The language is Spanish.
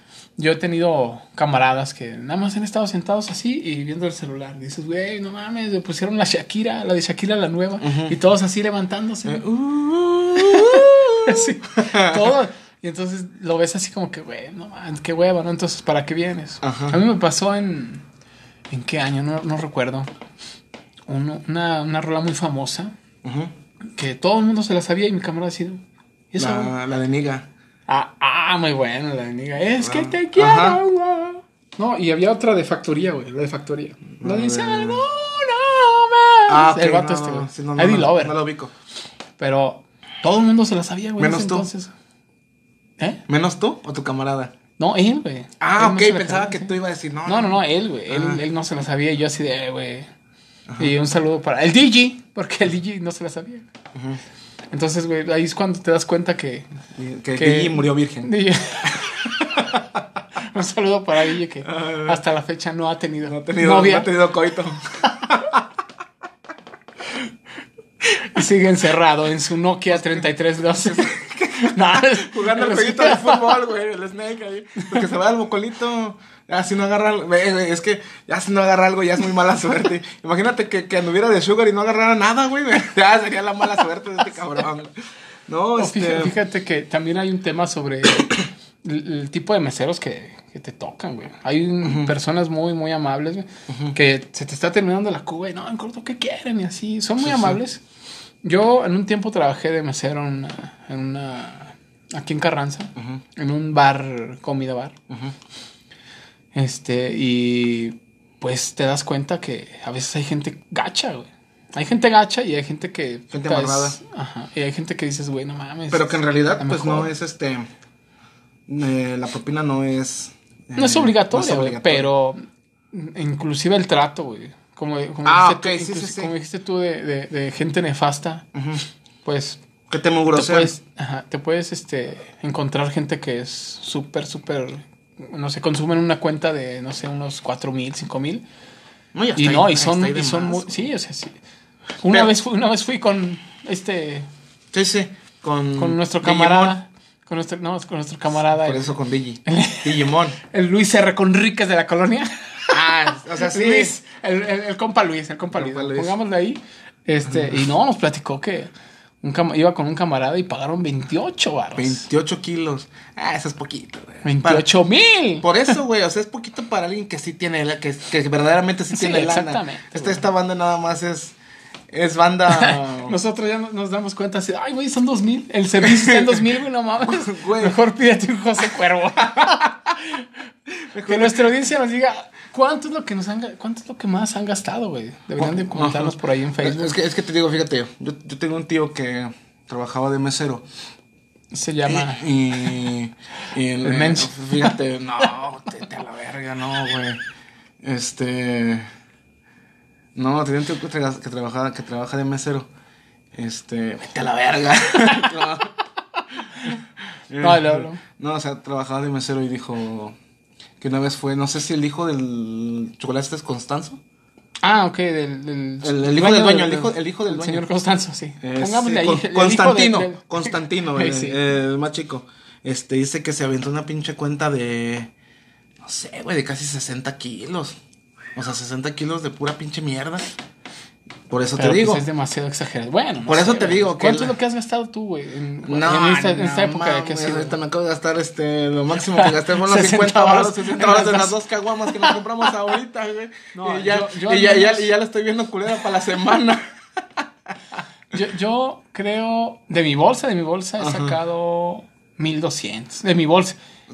yo he tenido camaradas que nada más han estado sentados así y viendo el celular. Dices, güey, no mames, le pusieron la Shakira, la de Shakira, la nueva, y todos así levantándose. Eh, ¿no? uh, uh, uh. Así, todo. Y entonces lo ves así como que, güey, no mames, qué hueva, ¿no? Entonces, ¿para qué vienes? Ajá. A mí me pasó en. ¿En qué año? No, no recuerdo. Uno- una, una rola muy famosa Ujú. que todo el mundo se la sabía y mi camarada así. ¿Y esa, güey? La, la de Niga. Ah, ah, muy buena la amiga. Es que te Ajá. quiero, güey. Ah. No, y había otra de factoría, güey. La de factoría. La Mm. dice algo, no más. Ah, ok, el vato no, este, güey. sí, no, no, Eddie no, Lover. No lo ubico. Pero todo el mundo se la sabía, güey. en Menos ese tú. Entonces. ¿Eh? ¿Menos tú o tu camarada? No, él, güey. Ah, Él no ok. se la Pensaba sabía, que sí. tú ibas a decir no. No, no, no, él, güey. Él, Ah. él no se la sabía. y Yo así de, eh, güey. Y un saludo para el DJ, porque el DJ no se la sabía. Entonces, güey, ahí es cuando te das cuenta que Que, que- Gigi murió virgen. Guille. Un saludo para Guille que Ah. hasta la fecha no ha tenido, No ha tenido, novia no ha tenido coito. y sigue encerrado en su Nokia 3312. No, Jugando al jueguito de fútbol, güey, el Snake ahí. Porque se va al bocolito. Ya si no agarra algo. ve, güey, Es que ya si no agarra algo, ya es muy mala suerte. Imagínate que, que anduviera de Sugar y no agarrara nada, güey. Ya sería la mala suerte de este cabrón. güey. No, No, este. fíjate, fíjate que también hay un tema sobre el, el tipo de meseros que, que te tocan, güey. Hay un- personas muy, muy amables, güey, que se te está terminando la cuba y no, en corto, ¿qué quieren? Y así, son muy amables. Yo en un tiempo trabajé de mesero en una, en una- aquí en Carranza, en un bar, comida bar. Este, y pues te das cuenta que a veces hay gente gacha, güey. Hay gente gacha y hay gente que... Gente puta, es- amarrada. Ajá. Y hay gente que dices, güey, no mames. Pero que en realidad, a lo pues mejor no es este. eh, la propina no es. eh, No es obligatoria, no es güey, obligatoria. pero mm, inclusive el trato, güey. Como, como Ah, dijiste ok, tú, sí, sí, inclusi- sí. como dijiste tú de, de- de gente nefasta, Ujú. pues Que te mugrosean. te puedes, ajá, te puedes este, encontrar gente que es súper, súper, no sé, consumen una cuenta de, no sé, unos cuatro mil, cinco mil. No, y hasta Y ahí- no, y hasta son, ahí de y son más. muy, sí, o sea, sí. Una, Pero- vez fui, una vez fui con este, Sí, sí. Con, con nuestro Mm, Digimon. camarada, con nuestro, no, con nuestro camarada, Por el- eso con Digi. Digimon. el Luis R. Conríquez de la colonia. Ah, o sea, sí. Luis, el, el- el compa Luis, el compa Luis. Compa Luis. Pongámosle ahí. Este, y no, nos platicó que un cam- iba con un camarada y pagaron 28 barras. 28 kilos. Ah, eso es poquito, güey. 28 mil. Para- por eso, güey, o sea, es poquito para alguien que sí tiene, la, que, que verdaderamente sí, Sí, tiene lana. exactamente, Esta, güey. esta banda nada más es, es banda... Nosotros ya no- nos damos cuenta así, ay, güey, son dos mil. El servicio está en dos mil, güey, no mames. Güey. Mejor pídete un José Cuervo. que nuestra audiencia nos diga cuánto es lo que nos han, ga- cuánto es lo que más han gastado, güey. Deberían de comentarnos por ahí en es, Facebook. que, es que te digo, fíjate, yo, yo tengo un tío que trabajaba de mesero. Se llama. eh, Y. y el, El menso. Fíjate, no, tete a la verga, no, güey. Este. No, tenía un tío que, tra- que trabaja, que trabaja de mesero. Este. Vete a la verga. No, no, no. No, o sea, trabajaba de mesero y dijo. Que una vez fue, no sé si el hijo del chocolate es Constanzo. Ah, ok, del, del- El- el hijo del dueño, el hijo- el hijo del dueño. Señor Constanzo, sí. Eh, Pongámosle sí, ahí. Con- el hijo Constantino, del- del- Constantino, Ahí el, sí. el más chico. Este dice que se aventó una pinche cuenta de. No sé, güey, de casi 60 kilos. O sea, 60 kilos de pura pinche mierda. Por eso Pero te digo. pues es demasiado exagerado. Bueno, no Por sé, eso te güey. digo que ¿Cuánto es la- lo que has gastado tú, güey? En, No, en esta, en no esta época de que ha mames, sido. ahorita me acabo de gastar este, lo máximo que gasté fueron los 50 60 baros, 60 baros de en las las dos caguamas que nos compramos ahorita, güey. No, y ya, yo- yo y al ya, ya, menos- y ya la estoy viendo culera para la semana. Yo, yo creo, de mi bolsa, de mi bolsa, he sacado 1200. De mi bolsa.